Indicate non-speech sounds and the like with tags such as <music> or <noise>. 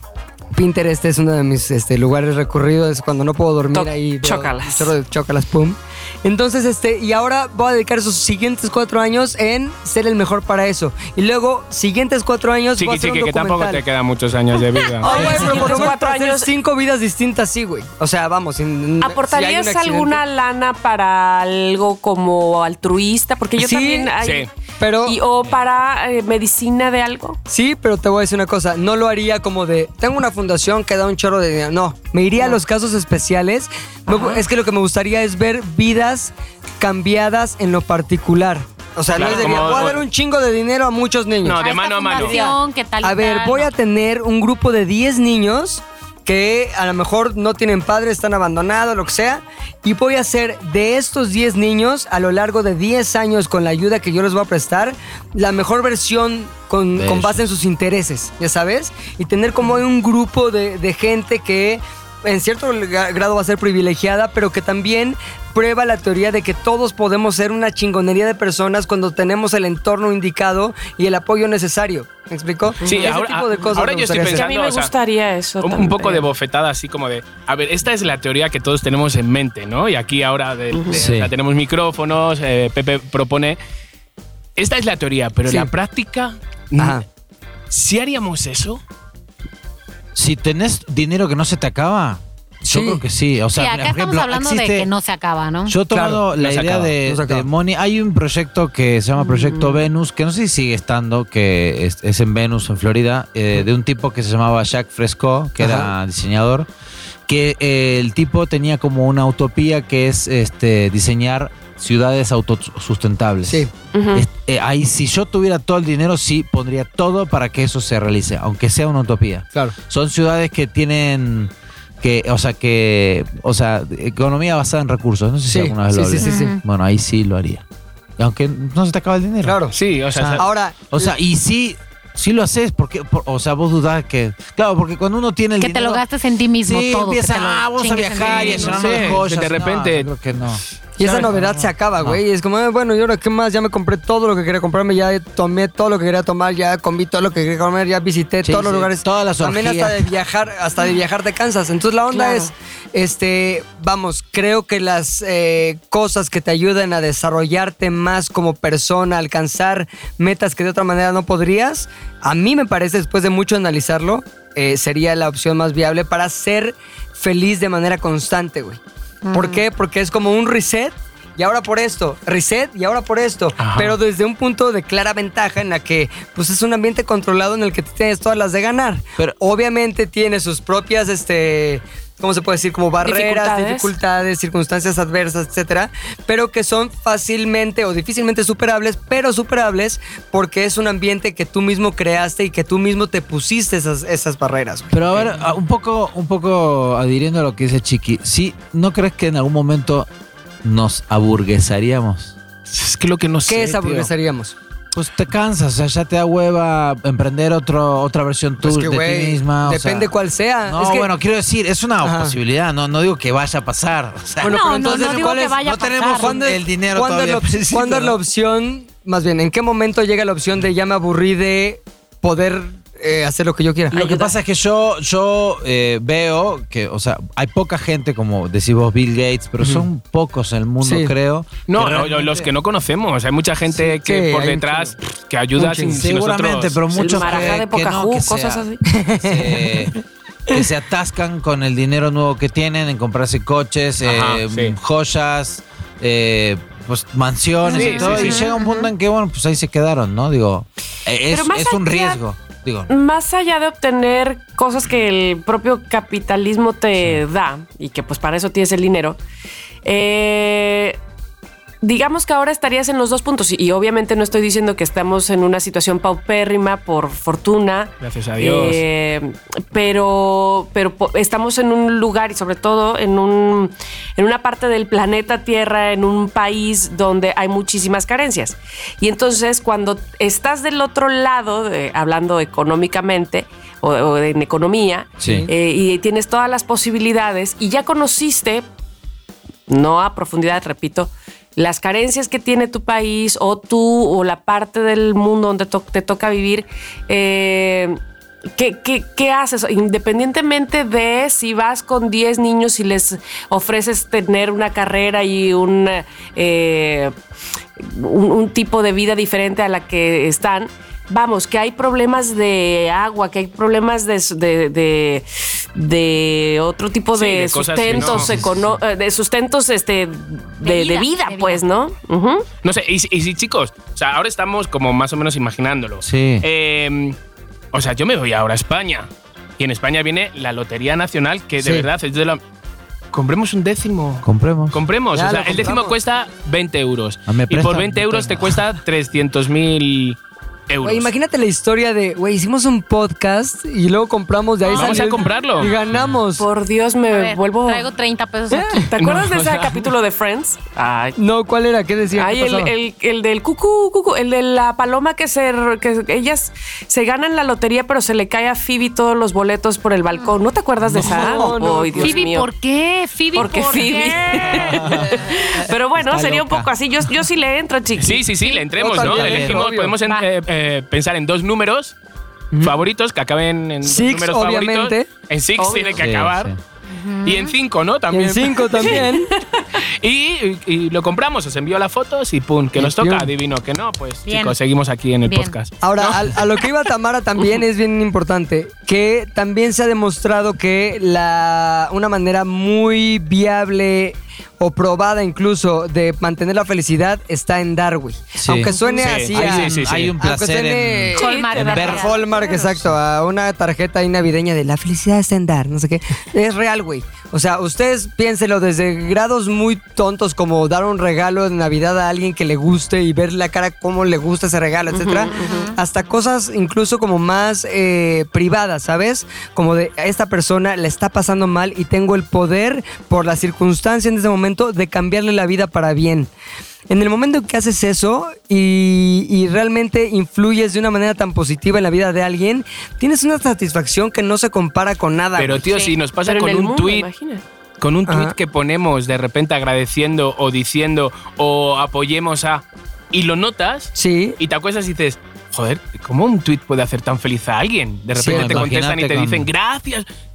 Pinterest es uno de mis este, lugares recurridos cuando no puedo dormir Toc- ahí. veo chócalas. un chorro de chócalas, pum. Entonces, este, y ahora voy a dedicar esos siguientes cuatro años en ser el mejor para eso. Y luego, siguientes cuatro años, voy a Chiqui, hacer un chiqui, que tampoco documental. te quedan muchos años de vida. <laughs> Ah, güey, pero por lo Siguientes menos cuatro para hacer años- cinco vidas distintas, sí, güey. O sea, vamos. sin- ¿Aportarías si hay un accidente. alguna lana para algo como altruista? Porque yo Sí, también... hay- sí. Pero y- ¿O para eh, medicina de algo? sí, pero te voy a decir una cosa, no lo haría como de tengo una fundación que da un chorro de dinero. No, me iría a los casos especiales. Me gu- es que lo que me gustaría es ver vidas cambiadas en lo particular. O sea, Claro, no es de como- voy a dar un chingo de dinero a muchos niños. No, de mano a mano. ¿qué tal? A ver, voy a tener un grupo de 10 niños que a lo mejor no tienen padres, están abandonados, lo que sea, y voy a hacer de estos 10 niños a lo largo de 10 años con la ayuda que yo les voy a prestar, la mejor versión con, De con eso. base en sus intereses, ya sabes, y tener como un grupo de, de gente que en cierto gra- grado va a ser privilegiada, pero que también prueba la teoría de que todos podemos ser una chingonería de personas cuando tenemos el entorno indicado y el apoyo necesario. ¿Me explicó? Sí, Ese ahora- ah, tipo de cosas ahora me yo estoy gustaría Que hacer. a mí Pensando, me o sea, gustaría eso. Un, un también. poco de bofetada así como de, a ver, esta es la teoría que todos tenemos en mente, ¿no? Y aquí ahora de- de- Sí. o sea, tenemos micrófonos, eh, Pepe propone, esta es la teoría, pero Sí. en la práctica, Ajá. si haríamos eso, Si tenés dinero que no se te acaba, Sí. yo creo que sí. O Sí, acá sea, mira, por estamos ejemplo, hablando existe- de que no se acaba, ¿no? Yo he tomado Claro, la no se idea acaba, de, no se acaba. de Moni. Hay un proyecto que se llama Proyecto Venus, que no sé si sigue estando, que es, es en Venus, en Florida, eh, de un tipo que se llamaba Jacques Fresco, que era diseñador, que eh, el tipo tenía como una utopía que es este, diseñar ciudades autosustentables. Sí. Ujú. Ah. Es- eh, ahí, si yo tuviera todo el dinero, sí pondría todo para que eso se realice, aunque sea una utopía Claro. son ciudades que tienen que o sea que o sea economía basada en recursos no sé Sí, si alguna vez sí, lo sí, hablé. sí, sí. Ujú. bueno ahí sí lo haría aunque no se te acaba el dinero Claro. sí, o sea, Ah. Ahora, o sea y sí sí lo haces porque por- o sea vos dudás que claro porque cuando uno tiene el que te dinero lo gastes en ti mismo sí, todo. que empieza te lo ah, vamos a chingues en viajar ti y a mismo. llenar- llenarnos Sí, de joyas que de No, repente- yo creo que no Y esa ¿Sabes? novedad se acaba, güey. Y es como, eh, bueno, ¿y ahora qué más? Ya me compré todo lo que quería comprarme, ya tomé todo lo que quería tomar, ya comí todo lo que quería comer, ya visité Sí, todos los sí, lugares. todas las También hasta orgías. de viajar, hasta de viajar te cansas. Entonces la onda Claro. es, este, vamos, creo que las eh, cosas que te ayudan a desarrollarte más como persona, a alcanzar metas que de otra manera no podrías, a mí me parece, después de mucho analizarlo, eh, sería la opción más viable para ser feliz de manera constante, güey. Mm. ¿Por qué? Porque es como un reset y ahora por esto, reset y ahora por esto, Ajá. pero desde un punto de clara ventaja en la que pues es un ambiente controlado en el que tienes todas las de ganar. Pero- obviamente tiene sus propias este ¿Cómo se puede decir? Como barreras, Dificultades. dificultades, circunstancias adversas, etcétera, pero que son fácilmente o difícilmente superables, pero superables porque es un ambiente que tú mismo creaste y que tú mismo te pusiste esas, esas barreras. güey. Pero a ver, a- un poco, un poco adhiriendo a lo que dice Chiqui, ¿sí, ¿no crees que en algún momento nos aburguesaríamos? Es que lo que no sé. ¿Qué es tío. aburguesaríamos? Pues te cansas, o sea, ya te da hueva emprender otro, otra versión tú, Pues que, de güey, ti misma. o sea. depende cuál sea. No, Es que- bueno, quiero decir, es una Ajá. posibilidad, no, no digo que vaya a pasar. o sea, Bueno, No, pero no, entonces, no digo ¿cuál que es? vaya a No tenemos pasar. un- el dinero ¿cuándo todavía. es la op- precisito, ¿Cuándo es la ¿no? opción, más bien, en qué momento llega la opción de ya me aburrí de poder eh, hacer lo que yo quiera? Lo que pasa es que yo, yo eh, veo que, o sea, hay poca gente, como decís vos, Bill Gates, pero son pocos en el mundo, Sí. eh, creo. No, que no, realmente- los que no conocemos. Hay mucha gente Sí, que sí, por hay un detrás pff, que ayuda Un sin, chingo. sin Seguramente, nosotros. pero muchos marajá que, de que no, Pocahú, que se- cosas así. se- que se atascan con el dinero nuevo que tienen en comprarse coches, Ajá, eh, sí. joyas, eh, pues mansiones Sí, y todo. sí, y sí. llega un punto en que, bueno, pues ahí se quedaron, ¿no? Digo, eh, es, Pero más es un allá- Mm. riesgo. Digo, Más allá de obtener cosas que el propio capitalismo te da y que pues para eso tienes el dinero, eh, digamos que ahora estarías en los dos puntos y, y obviamente no estoy diciendo que estamos en una situación paupérrima por fortuna. Gracias a Dios. Eh, pero pero po- estamos en un lugar y sobre todo en, un, en una parte del planeta Tierra, en un país donde hay muchísimas carencias. Y entonces cuando estás del otro lado, de- hablando económicamente o, o en economía, Sí. eh, y tienes todas las posibilidades y ya conociste no a profundidad, repito, las carencias que tiene tu país o tú o la parte del mundo donde to- te toca vivir, eh, ¿qué, qué, qué haces? Independientemente de si vas con 10 niños y les ofreces tener una carrera y un, eh, un, un tipo de vida diferente a la que están. Vamos, que hay problemas de agua, que hay problemas de, s- de, de- de otro tipo Sí, de, de cosas que no- sustentos econo- eh, de sustentos este de, de vida, vida, de pues, vida. ¿no? Ujú. No sé, y, si- y si chicos, o sea, ahora estamos como más o menos imaginándolo. Sí. Eh, o sea, yo me voy ahora a España. Y en España viene la Lotería Nacional, que de Sí. verdad es de la. Compremos un décimo. compremos. Compremos. Ya, o sea, lo el décimo compramos. cuesta 20 euros. Ah, me Y por prestan, 20 no euros te tengo. cuesta 300 mil euros. Güey, imagínate la historia de, güey, hicimos un podcast y luego compramos de ahí. Vamos salió a el- comprarlo. Y ganamos. Por Dios, me A ver, vuelvo. ¡Ah! Traigo 30 pesos aquí. ¿Te acuerdas No, de o ese sea- capítulo de Friends? Ay. No, ¿cuál era? ¿Qué decía? Ay, ¿Qué el, pasaba? el- el del cucú, cucú, el de la paloma que se que ellas se ganan la lotería, pero se le cae a Phoebe todos los boletos por el balcón. ¿No te acuerdas de esa? No, no. Ay, Dios Phoebe, mío. ¿por qué? Phoebe, Porque ¿por Phoebe. qué? Pero bueno, Está sería un loca. poco así. Yo, yo sí le entro, chiqui. Sí, sí, sí, le entremos, Yo ¿no? también, Elegimos, obvio. podemos en- Va. eh, eh, pensar en dos números favoritos que acaben en dos Six, números obviamente. favoritos. En six Obvio. tiene que Sí, acabar. sí. Y en cinco, ¿no? Y También. <laughs> en cinco <laughs> también. Y, y- y lo compramos, os envió las fotos y pum, que nos toca. Bien. Adivino que no, pues Bien. chicos, seguimos aquí en el Bien. podcast. Ahora, al- a, lo que iba Tamara también es bien importante, que también se ha demostrado que la, una manera muy viable o probada incluso de mantener la felicidad está en dar, güey. Sí. Aunque suene Sí, así sí, a, sí, sí. Hay un Aunque placer suene- en, Sí, Colmar, en ¿verdad? ver a Hallmark, exacto, a una tarjeta ahí navideña de la felicidad está en dar, no sé qué. Es real, güey. O sea, ustedes piénselo desde grados muy tontos como dar un regalo de Navidad a alguien que le guste y ver la cara cómo le gusta ese regalo, etcétera, hasta cosas incluso como más eh, privadas, ¿sabes? Como de a esta persona le está pasando mal y tengo el poder por la circunstancia en ese momento de cambiarle la vida para bien. En el momento en que haces eso y, y realmente influyes de una manera tan positiva en la vida de alguien, tienes una satisfacción que no se compara con nada. Pero güey. tío, si nos pasa Pero en con el un mundo, tuit imagina. Con un Ajá. tweet que ponemos de repente agradeciendo o diciendo o apoyemos a. Y lo notas Sí. y te acuestas y dices, joder, ¿cómo un tweet puede hacer tan feliz a alguien? De Sí, repente te contestan y imagínate te con- dicen, gracias.